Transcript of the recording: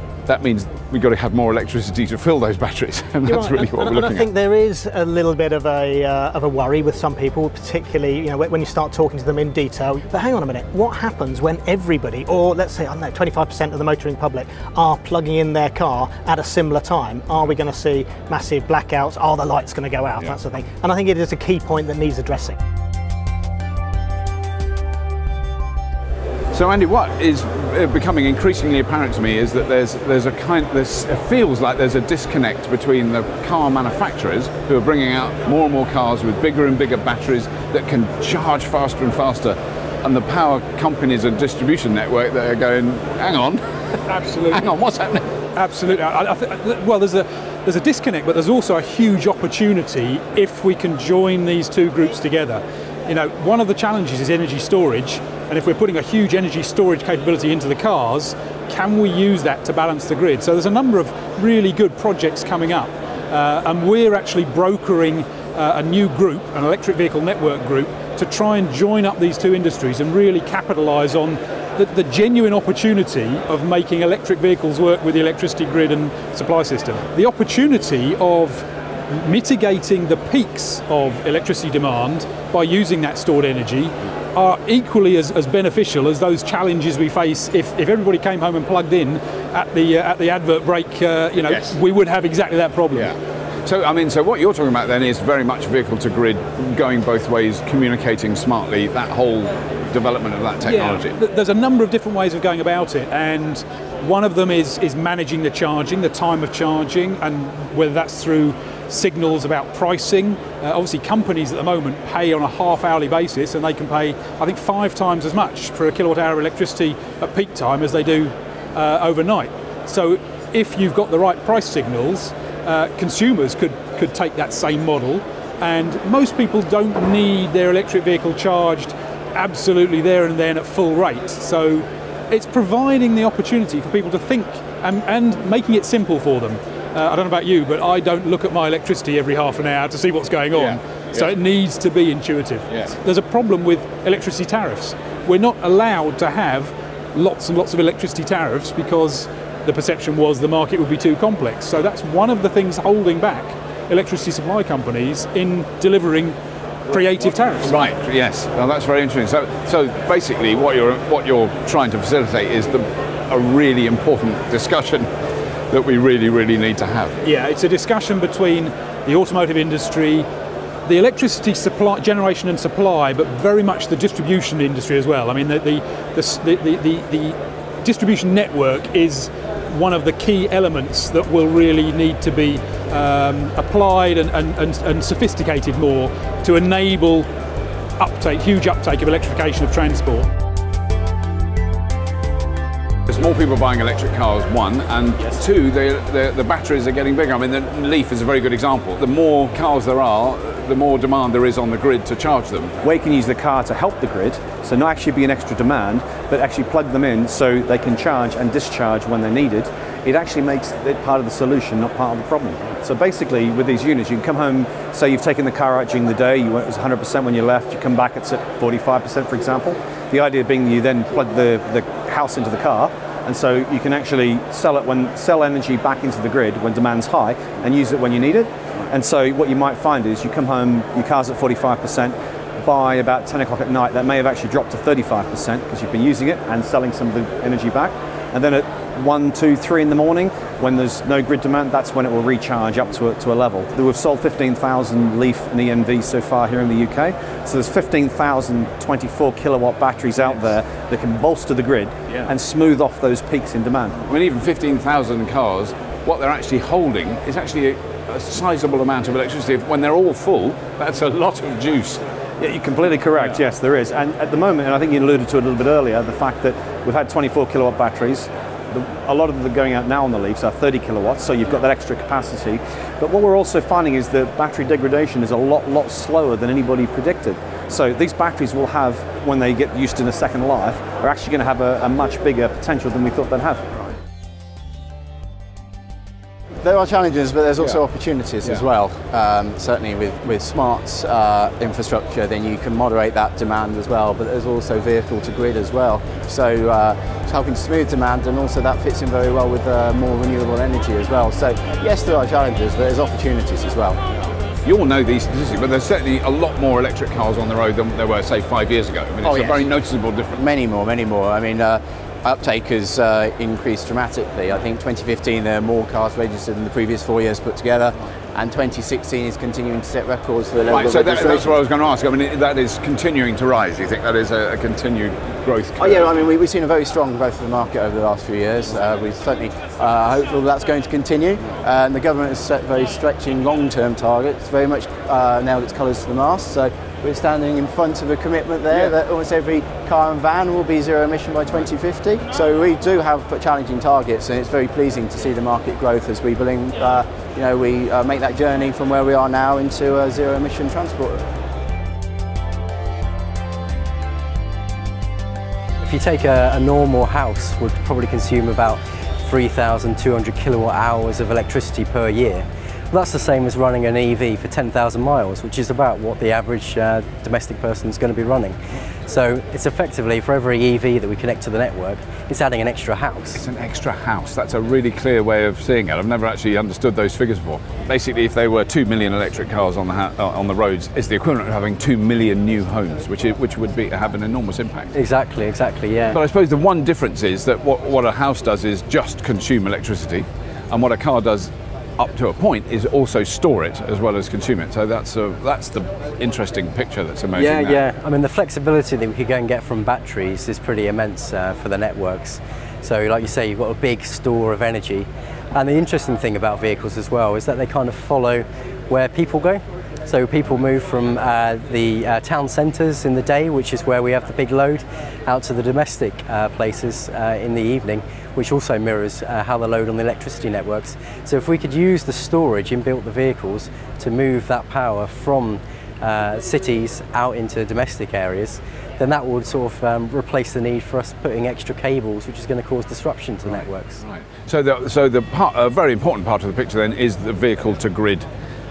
that means we've got to have more electricity to fill those batteries, and that's right. really and, what and, we're looking and I think at. there is a little bit of a uh, of a worry with some people, particularly you know when you start talking to them in detail. But hang on a minute, what happens when everybody, or let's say I don't know, 25% of the motoring public are plugging in their car at a similar time? Are we going to see massive blackouts? Are the lights going to go out? Yeah. That sort of thing. And I think it is a key point that needs addressing. So, Andy, what is uh, becoming increasingly apparent to me is that there's there's a kind there's, it feels like there's a disconnect between the car manufacturers who are bringing out more and more cars with bigger and bigger batteries that can charge faster and faster, and the power companies and distribution network that are going, hang on, Absolutely. hang on, what's happening? Absolutely. I, I th- well, there's a there's a disconnect, but there's also a huge opportunity if we can join these two groups together. You know, one of the challenges is energy storage, and if we're putting a huge energy storage capability into the cars, can we use that to balance the grid? So there's a number of really good projects coming up, uh, and we're actually brokering uh, a new group, an electric vehicle network group, to try and join up these two industries and really capitalise on the, the, genuine opportunity of making electric vehicles work with the electricity grid and supply system. The opportunity of mitigating the peaks of electricity demand by using that stored energy are equally as, as beneficial as those challenges we face if, if everybody came home and plugged in at the, uh, at the advert break, uh, you know, Yes. we would have exactly that problem. Yeah. So, I mean, so what you're talking about then is very much vehicle to grid, going both ways, communicating smartly, that whole development of that technology. Yeah, th- there's a number of different ways of going about it, and one of them is is managing the charging, the time of charging, and whether that's through signals about pricing. Uh, obviously, companies at the moment pay on a half-hourly basis, and they can pay, I think, five times as much for a kilowatt-hour of electricity at peak time as they do uh, overnight. So, if you've got the right price signals, uh, consumers could could take that same model, and most people don't need their electric vehicle charged absolutely there and then at full rate. So it's providing the opportunity for people to think and, and making it simple for them. Uh, I don't know about you, but I don't look at my electricity every half an hour to see what's going on. Yeah, So yeah. it needs to be intuitive. Yeah. There's a problem with electricity tariffs. We're not allowed to have lots and lots of electricity tariffs because the perception was the market would be too complex. So that's one of the things holding back electricity supply companies in delivering creative tariffs. Right. Yes. Well, that's very interesting. So, so basically, what you're what you're trying to facilitate is the a really important discussion that we really, really need to have. Yeah, it's a discussion between the automotive industry, the electricity supply, generation and supply, but very much the distribution industry as well. I mean, the the the, the, the, the distribution network is one of the key elements that will really need to be um, applied and, and, and, and sophisticated more to enable uptake, huge uptake of electrification of transport. More people buying electric cars, one, and two, the, the, batteries are getting bigger. I mean, the Leaf is a very good example. The more cars there are, the more demand there is on the grid to charge them. where you can use the car to help the grid, so not actually be an extra demand, but actually plug them in so they can charge and discharge when they're needed. It actually makes it part of the solution, not part of the problem. So basically, with these units, you can come home, say you've taken the car out during the day, you went, it was 100% when you left, you come back, it's at 45%, for example. The idea being you then plug the, the house into the car, and so you can actually sell it when sell energy back into the grid when demand's high and use it when you need it. And so what you might find is you come home, your car's at 45%, by about 10 o'clock at night that may have actually dropped to 35% because you've been using it and selling some of the energy back. And then at 1, 2, 3 in the morning, when there's no grid demand, that's when it will recharge up to a, to a level. We've sold 15,000 Leaf and ENV so far here in the UK. So there's 15,000 24 kilowatt batteries out there that can bolster the grid Yeah. and smooth off those peaks in demand. I mean, even 15,000 cars, what they're actually holding is actually a, a sizable amount of electricity. When they're all full, that's a lot of juice. Yeah, you're completely correct. Yes, there is. And at the moment, and I think you alluded to it a little bit earlier, the fact that we've had 24 kilowatt batteries. The, a lot of them going out now on the Leafs are 30 kilowatts, so you've got that extra capacity. But what we're also finding is that battery degradation is a lot, lot slower than anybody predicted. So these batteries will have, when they get used in a second life, are actually going to have a, a much bigger potential than we thought they'd have. There are challenges, but there's also Yeah. opportunities as well. Um, certainly, with with smart uh, infrastructure, then you can moderate that demand as well. But there's also vehicle to grid as well. So uh, it's helping smooth demand, and also that fits in very well with uh, more renewable energy as well. So yes, there are challenges, but there's opportunities as well. You all know these statistics, but there's certainly a lot more electric cars on the road than there were, say, five years ago. I mean, it's Oh, a very noticeable difference. Many more, many more. I mean, uh, uptake has uh, increased dramatically. I think 2015 there are more cars registered than the previous four years put together, and 2016 is continuing to set records for the level Right, of so that, that's what I was going to ask. I mean, that is continuing to rise. Do you think that is a, a continued growth curve? Oh yeah, I mean we, we've seen a very strong growth of the market over the last few years. Uh, we're certainly uh, hopeful that's going to continue. Uh, and the government has set very stretching long-term targets, very much uh, nailed its colours to the mast. So we're standing in front of a commitment there Yeah. that almost every car and van will be zero emission by 2050. So we do have challenging targets, and it's very pleasing to see the market growth as we believe, uh, you know, we uh, make that journey from where we are now into a zero emission transport. If you take a, a normal house would probably consume about 3,200 kilowatt hours of electricity per year. That's the same as running an EV for 10,000 miles, which is about what the average uh, domestic person is going to be running. So it's effectively for every EV that we connect to the network, it's adding an extra house. It's an extra house. That's a really clear way of seeing it. I've never actually understood those figures before. Basically, if there were two million electric cars on the ha- uh, on the roads, it's the equivalent of having two million new homes, which is, which would be have an enormous impact. Exactly, exactly, yeah. But I suppose the one difference is that what, what a house does is just consume electricity, and what a car does up to a point is also store it as well as consume it. So that's a, that's the interesting picture that's emerging. Yeah, there. yeah. I mean, the flexibility that we could go and get from batteries is pretty immense uh, for the networks. So, like you say, you've got a big store of energy. And the interesting thing about vehicles as well is that they kind of follow where people go. So people move from uh, the uh, town centres in the day, which is where we have the big load, out to the domestic uh, places uh, in the evening, which also mirrors uh, how the load on the electricity networks. So if we could use the storage inbuilt the vehicles to move that power from uh, cities out into domestic areas, then that would sort of um, replace the need for us putting extra cables, which is going to cause disruption to the networks. Right. So the so the part, a very important part of the picture then is the vehicle to grid.